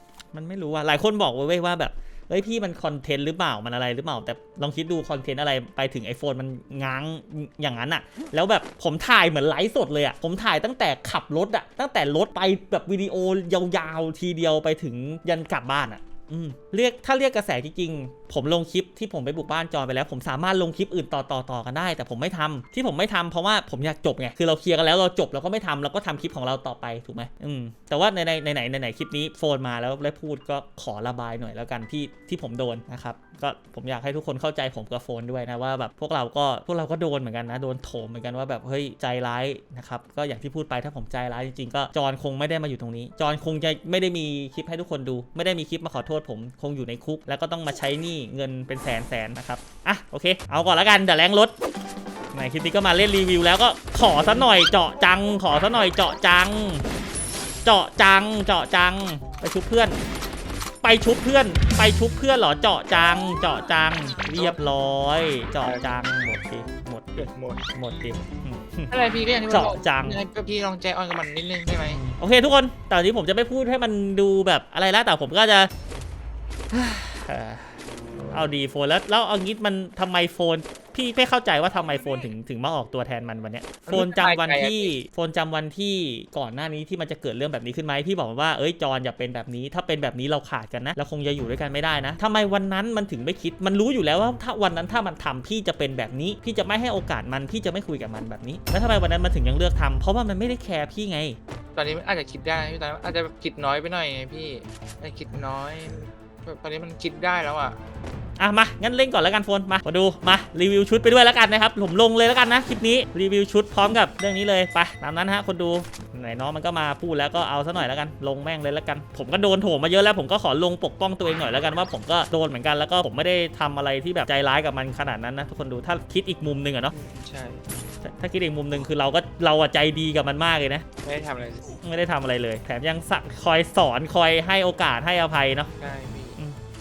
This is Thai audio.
มันไม่รู้ว่าหลายคนบอกไว้ยว่าแบบ เฮ้ยพี่มันคอนเทนต์หรือเปล่ามันอะไรหรือเปล่า แต่ลองคิดดูคอนเทนต์อะไรไปถึง iPhone มันง้างอย่างนั้นอะแล้วแบบผมถ่ายเหมือนไลฟ์สดเลยอะผมถ่ายตั้งแต่ขับรถอะตั้งแต่รถไปแบบวิดีโอยาวๆทีเดียวไปถึงยันกลับบ้านอะอเรียกถ้าเรียกกระแสจริง ผมลงคลิปที่ผมไปบุกบ้านจอนไปแล้ว ผมสามารถลงคลิปอื่นต่อต่อต่อกันได้ แต่ผมไม่ทำที่ผมไม่ทำเพราะว่าผมอยากจบไงคือเราเคลียร์กันแล้วเราจบเราก็ไม่ทำเราก็ทำคลิปของเราต่อไปถูกไหมอืมแต่ว่าในในในไหนในไหนคลิปนี้โฟนมาแล้วได้พูดก็ขอระบายหน่อยแล้วกันที่ที่ผมโดนนะครับก็ผมอยากให้ทุกคนเข้าใจผมกับโฟนด้วยนะว่าแบบพวกเราก็พวกเราก็โดนเหมือนกันนะโดนโถมเหมือนกันว่าแบบเฮ้ยใจร้ายนะครับก็อย่างที่พูดไปถ้าผมใจร้ายจริงๆก็จอนคงไม่ได้มาอยู่ตรงนี้ จอนคงจะไม่ได้มีคลิปให้ทุกคนดู ไม่ได้มีคลิปมาขอโทษผมคงอยู่ในคุก แล้วก็ต้องมาใช้หนี้เงินเป็นแสนแสนนะครับ อะ โอเค เอาก่อนแล้วกันเดี๋ยวแรงรถในคลิปนี้ก็มาเล่นรีวิวแล้วก็ขอซะหน่อยเจาะจัง ขอซะหน่อยเจาะจัง เจาะจัง เจาะจัง ไปชุบเพื่อน ไปชุบเพื่อน ไปชุบเพื่อนเหรอ เจาะจัง เจาะจัง เรียบร้อย เจาะจังหมดดิหมดดิหมดหมดดิอืมอะไรพี่ก็อย่างที่ผมเจาะบอกจังยังไงก็พี่ลองใจออนกับมันนิดนึงได้ไหมโอเค ทุกคนแต่วันนี้ผมจะไม่พูดให้มันดูแบบอะไรแล้วแต่ผมก็จะ เอ่อเอาดีโฟนแล้วแล้วเอางี้มันทำไมโฟน พี่ไม่เข้าใจว่าทำไมโฟนถึงถึงมาออกตัวแทนมันวันเนี้ยโฟนจำวันที่โฟนจำวันที่ก่อนหน้านี้ที่มันจะเกิดเรื่องแบบนี้ขึ้นไหมพี่บอกมันว่าเอ้ยจอนอย่าเป็นแบบนี้ ถ้าเป็นแบบนี้เราขาดกันนะเราคงจะอยู่ด้วยกันไม่ได้นะทำไมวันนั้นมันถึงไม่คิดมันรู้อยู่แล้วว่าถ้าวันนั้นถ้ามันทำพี่จะเป็นแบบนี้ พี่จะไม่ให้โอกาสมันพี่จะไม่คุยกับมันแบบนี้ แล้วทำไมวันนั้นมันถึงยังเลือกทำเพราะว่ามันไม่ได้แคร์พี่ไง ตอนนี้มันอาจจะคิดได้นะพี่ตอนนั้นอาจจะแบบคิดน้อยไปหน่อยไงพี่อาจจะคิดน้อยแบบ ตอนนี้มันคิดได้แล้วอะอะมา งั้นเล่นก่อนแล้วกันโฟนมา มาดู มา รีวิวชุดไปด้วยแล้วกันนะครับ ผมลงเลยแล้วกันนะ คลิปนี้ รีวิวชุดพร้อมกับเรื่องนี้เลย ไป ตามนั้นฮะ คนดู ไหนน้องมันก็มาพูดแล้วก็เอาซะหน่อยแล้วกัน ลงแม่งเลยแล้วกัน ผมก็โดนโถมมาเยอะแล้ว ผมก็ขอลงปกป้องตัวเองหน่อยแล้วกันว่าผมก็โดนเหมือนกัน แล้วก็ผมไม่ได้ทำอะไรที่แบบใจร้ายกับมันขนาดนั้นนะทุกคนดู ถ้าคิดอีกมุมหนึ่งอะเนาะ ใช่ ถ้าถ้าคิดอีกมุมหนึ่งคือเราก็เราอะใจดีกับมันมากเลยนะ ไม่ได้ทำอะไร ไม่ได้ทำอะไรเลย แถมยังสะคอยสอนคอยให้โอกาสให้อภัยเนาะ ใช่